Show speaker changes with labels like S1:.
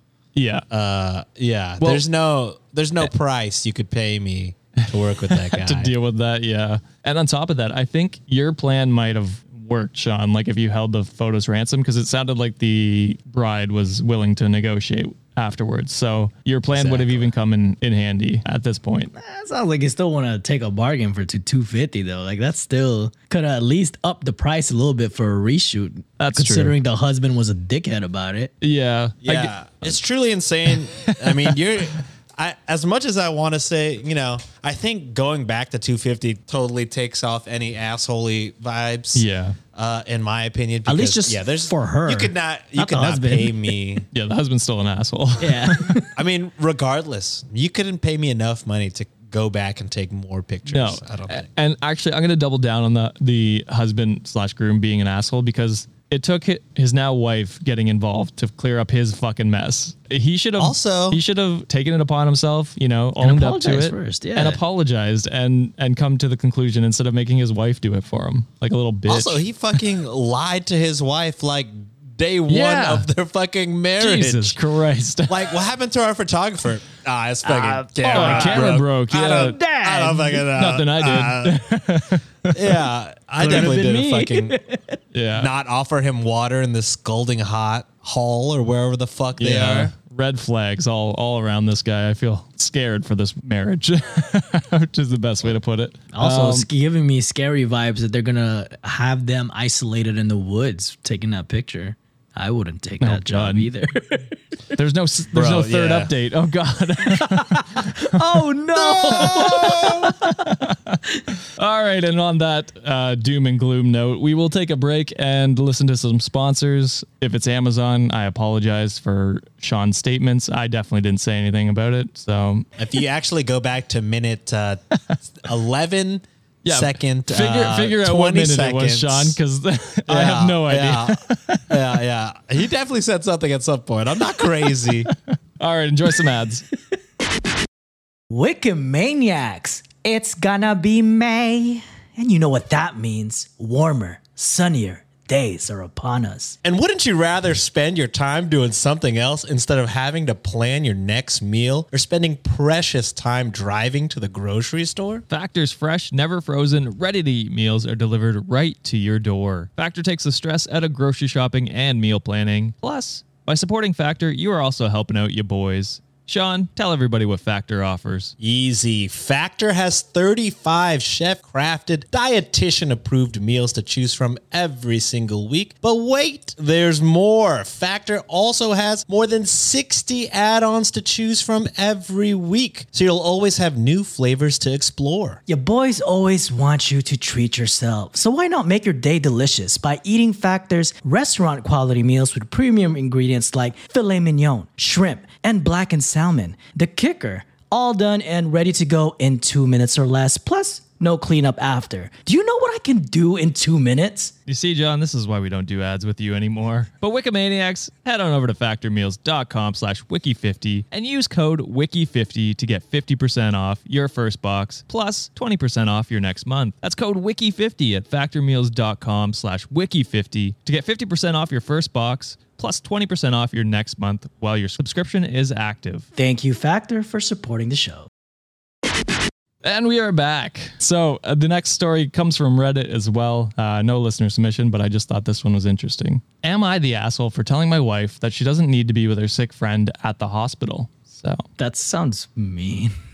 S1: Yeah.
S2: Uh, yeah,
S1: Well-
S2: there's no there's no price you could pay me to work with that guy.
S1: to deal with that. Yeah. And on top of that, I think your plan might have worked, Sean. Like if you held the photos ransom, because it sounded like the bride was willing to negotiate afterwards. So your plan would have even come in, in handy at this point.
S3: That sounds like you still want to take a bargain for two two fifty though. Like that's still could have at least up the price a little bit for a reshoot.
S1: That's true.
S3: considering the husband was a dickhead about it.
S1: Yeah.
S2: Yeah,
S1: get-
S2: it's truly insane. I mean, you're. I, as much as I want to say, you know, I think going back to 250 totally takes off any assholey vibes.
S1: Yeah.
S2: Uh, in my opinion,
S3: At least just
S2: yeah, there's
S3: for her,
S2: You could not, you
S3: not
S2: could not
S3: husband.
S2: pay me.
S1: yeah. The husband's still an asshole.
S3: Yeah.
S2: I mean, regardless, you couldn't pay me enough money to go back and take more pictures.
S1: No,
S2: I don't think.
S1: and actually, I'm going to double down on the the husband slash groom being an asshole because it took his now wife getting involved to clear up his fucking mess. He should have
S2: Also-
S1: he should have taken it upon himself, you know, owned up to it
S3: first, yeah.
S1: and apologized and and come to the conclusion instead of making his wife do it for him like a little bitch.
S2: Also, he fucking lied to his wife like day one
S1: Yeah.
S2: of their fucking marriage.
S1: Jesus Christ.
S2: Like, what happened to our photographer? Ah, his fucking camera
S1: oh, the camera broke.
S2: I
S1: Yeah.
S2: don't, I don't fucking know.
S1: Nothing I
S2: did. yeah, I
S3: Could
S2: definitely did
S3: me.
S2: a fucking
S1: yeah.
S2: not offer him water in the scalding hot hall or wherever the fuck they
S1: yeah.
S2: are.
S1: Red flags all all around this guy. I feel scared for this marriage, which is the best way to put it.
S3: Also,
S1: Um,
S3: it's giving me scary vibes that they're gonna have them isolated in the woods taking that picture. I wouldn't take that job
S1: God.
S3: either.
S1: There's no there's
S2: Bro,
S1: no third
S2: yeah.
S1: update. Oh god.
S3: oh no!
S1: All right, and on that uh, doom and gloom note, we will take a break and listen to some sponsors. If it's Amazon, I apologize for Sean's statements. I definitely didn't say anything about it. So
S2: If you actually go back to minute uh, 11
S1: yeah,
S2: second,
S1: Figure
S2: uh,
S1: figure out what minute
S2: seconds.
S1: it was, Sean, because I have no idea.
S2: Yeah, yeah, yeah. He definitely said something at some point. I'm not crazy.
S1: All right, enjoy some ads.
S3: Wikimaniacs, it's gonna be May. And you know what that means warmer, sunnier days are upon us.
S2: And wouldn't you rather spend your time doing something else instead of having to plan your next meal or spending precious time driving to the grocery store?
S1: Factor's fresh, never frozen, ready to eat meals are delivered right to your door. Factor takes the stress out of grocery shopping and meal planning. Plus, by supporting Factor, you are also helping out your boys. Sean, tell everybody what Factor offers.
S2: Easy. Factor has 35 chef crafted, dietitian approved meals to choose from every single week. But wait, there's more. Factor also has more than 60 add ons to choose from every week. So you'll always have new flavors to explore.
S3: Your boys always want you to treat yourself. So why not make your day delicious by eating Factor's restaurant quality meals with premium ingredients like filet mignon, shrimp, and blackened salmon. The kicker, all done and ready to go in two minutes or less, plus no cleanup after. Do you know what I can do in two minutes?
S1: You see, John, this is why we don't do ads with you anymore. But Wikimaniacs, head on over to factormeals.com slash wiki50 and use code wiki50 to get 50% off your first box plus 20% off your next month. That's code wiki50 at factormeals.com slash wiki50 to get 50% off your first box plus 20% off your next month while your subscription is active.
S3: Thank you, Factor, for supporting the show.
S1: And we are back. So uh, the next story comes from Reddit as well. Uh, no listener submission, but I just thought this one was interesting. Am I the asshole for telling my wife that she doesn't need to be with her sick friend at the hospital? So
S3: That sounds mean.